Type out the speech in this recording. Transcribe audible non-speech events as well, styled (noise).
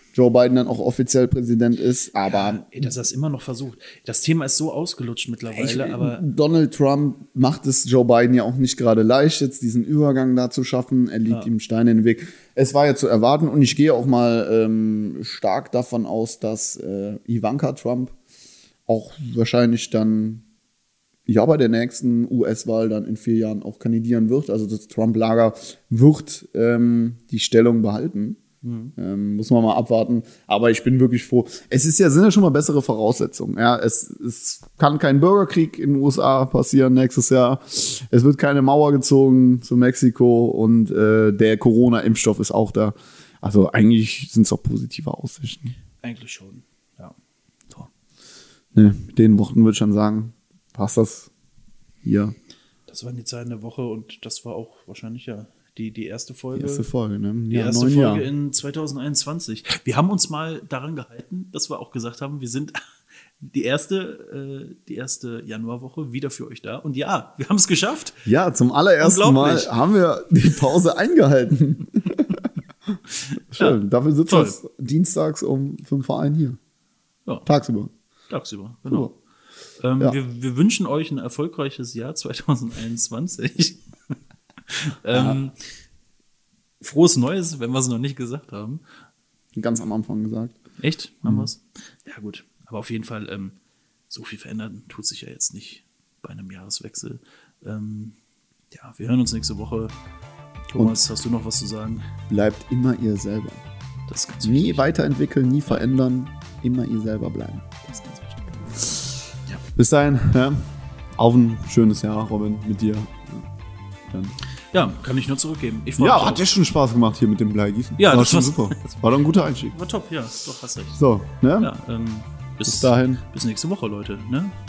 Joe Biden dann auch offiziell Präsident ist, aber Ey, dass er es immer noch versucht. Das Thema ist so ausgelutscht mittlerweile, ich, aber Donald Trump macht es Joe Biden ja auch nicht gerade leicht, jetzt diesen Übergang da zu schaffen. Er legt ihm Steine in den Weg. Es war ja zu erwarten und ich gehe auch mal ähm, stark davon aus, dass äh, Ivanka Trump auch wahrscheinlich dann ja bei der nächsten US-Wahl dann in vier Jahren auch kandidieren wird. Also das Trump-Lager wird ähm, die Stellung behalten. Ähm, muss man mal abwarten. Aber ich bin wirklich froh. Es ist ja, sind ja schon mal bessere Voraussetzungen. Ja, es, es kann kein Bürgerkrieg in den USA passieren nächstes Jahr. Es wird keine Mauer gezogen zu Mexiko und äh, der Corona-Impfstoff ist auch da. Also eigentlich sind es auch positive Aussichten. eigentlich schon. Ja. So. Ne, mit den Worten würde ich schon sagen, passt das hier. Das waren die Zahlen der Woche und das war auch wahrscheinlich ja die, die erste Folge. Die erste Folge, ne? Die Ja, erste neun Folge Jahre. in 2021. Wir haben uns mal daran gehalten, dass wir auch gesagt haben, wir sind (laughs) die erste, äh, die erste Januarwoche wieder für euch da. Und ja, wir haben es geschafft. Ja, zum allerersten Mal Unglaublich. haben wir die Pause (laughs) eingehalten. Schön. Dafür sitzt toll. das dienstags um fünf vor 1 hier. Ja. Tagsüber. Tagsüber, genau. Ähm, Ja. wir, wir wünschen euch ein erfolgreiches (laughs) Jahr 2021. ähm, Frohes Neues, wenn wir es noch nicht gesagt haben. Ganz am Anfang gesagt. Echt? Mhm. Haben wir's? Ja, gut. Aber auf jeden Fall, ähm, so viel verändern tut sich ja jetzt nicht bei einem Jahreswechsel. Ähm, ja, wir hören uns nächste Woche. Thomas, hast du noch was zu sagen? Bleibt immer ihr selber. Das ist ganz Nie weiterentwickeln, nie verändern. Immer ihr selber bleiben. Das ist ganz wichtig. Ja. Bis dahin, ja. auf ein schönes Jahr, Robin, mit dir. Dann. Ja, kann ich nur zurückgeben. Ich freue Ja, hat mich. ja auch. schon Spaß gemacht hier mit dem Bleigießen. Ja, war das schon war's. super. War doch ein guter Einstieg. War top, ja, doch, hast recht. So, ne? Ja, ähm, bis, Bis dahin. Bis nächste Woche, Leute. Ne?